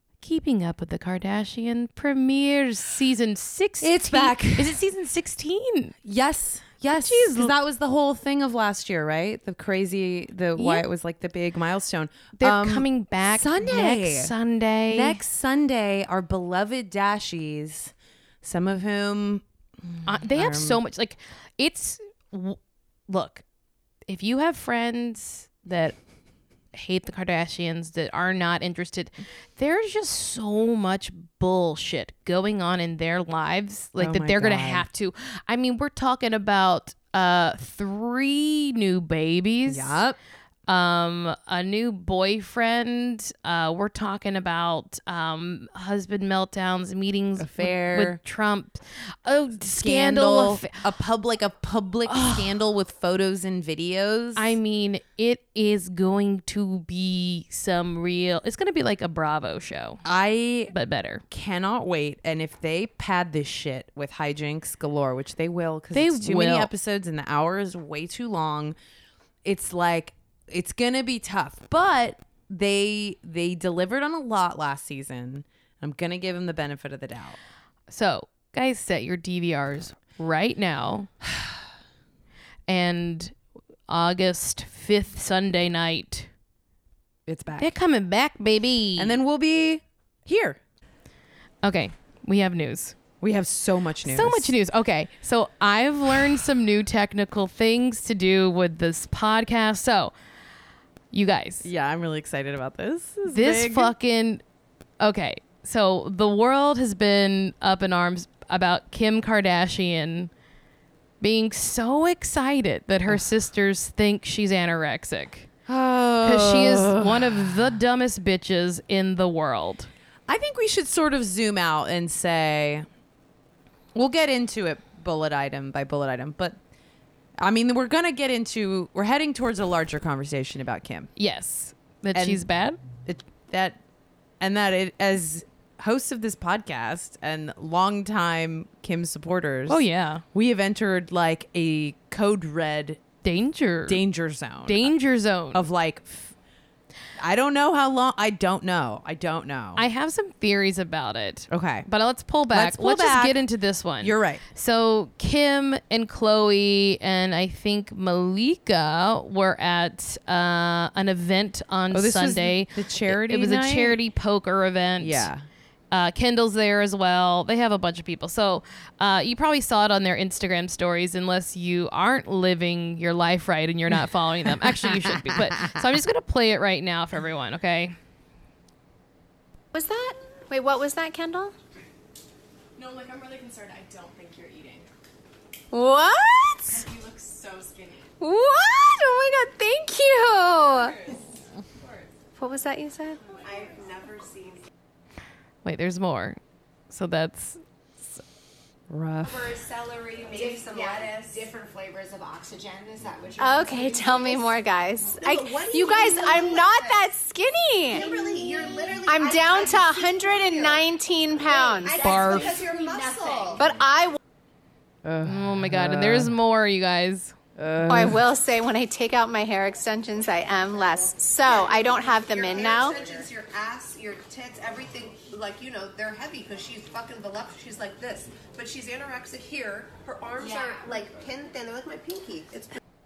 Keeping Up with the Kardashian premieres season 16. It's back. Is it season 16? Yes. Yes, Jeez. because that was the whole thing of last year, right? The crazy, the why it was like the big milestone. They're Um, coming back Sunday. next Sunday. Next Sunday, our beloved Dashies, some of whom Uh, they have so Um, much. Like, it's. W- look, if you have friends that hate the Kardashians, that are not interested, there's just so much bullshit going on in their lives. Like, Oh my that they're going to God. have to. I mean, we're talking about uh three new babies. Yup. um a new boyfriend uh we're talking about um husband meltdowns meetings with- Affair. with, trump oh scandal, affa- a public a public scandal with photos and videos. i mean it is going to be some real it's gonna be like a bravo show I but better cannot wait. And if they pad this shit with hijinks galore, which they will, because They it's too many will. episodes and the hour is way too long, it's like it's gonna be tough. But they they delivered on a lot last season. I'm gonna give them the benefit of the doubt. so guys set your dvrs right now and august 5th sunday night It's back, they're coming back baby and then we'll be here. okay we have news We have so much news. So much news. Okay. So I've learned some new technical things to do with this podcast. So, you guys, Yeah, I'm really excited about this. This, is this big. fucking. Okay. So the world has been up in arms about Kim Kardashian being so excited that her sisters think she's anorexic. Because she is one of the dumbest bitches in the world. I think we should sort of zoom out and say we'll get into it bullet item by bullet item, but I mean we're gonna get into we're heading towards a larger conversation about Kim. Yes. That And- she's bad? It, that and that it, as hosts of this podcast and longtime Kim supporters. Oh, yeah. we have entered like a code red Danger. danger zone Danger zone. of like. f- I don't know how long. I don't know. I don't know. I have some theories about it. okay. But let's pull back. Let's Let's, pull back. just get into this one. You're right. So Kim and Chloe and I think Malika were at uh, an event on Oh, this was Sunday. the charity It, was night? a charity poker event. Yeah. Uh, Kendall's there as well. They have a bunch of people. So uh, you probably saw it on their Instagram stories, unless you aren't living your life right and you're not following them. Actually, you should be. But so I'm just gonna play it right now for everyone. Okay. was that? Wait, what was that, Kendall? No, like I'm really concerned. I don't think you're eating. What? You look so skinny. What? Oh my god, thank you. What was that you said? I've never seen. Wait, there's more. So that's Rough. Or celery, maybe some lettuce. Different flavors of oxygen. Is that what you're? Okay, tell me more, guys. I, what do you you guys, mean I'm you not like that skinny. Literally, you're literally. I'm I- down I to can see through you. 119 pounds, I- that's Barf. because you're muscle. but I Uh. oh my god, and there's more, you guys. Oh, I will say when I take out my hair extensions, I am less. So I don't have them your in hair now. Extensions, your ass, your tits, everything. Like you know, they're heavy because she's fucking voluptuous. She's like this, but she's anorexic here. Her arms are like pin thin. They're like my pinky. It's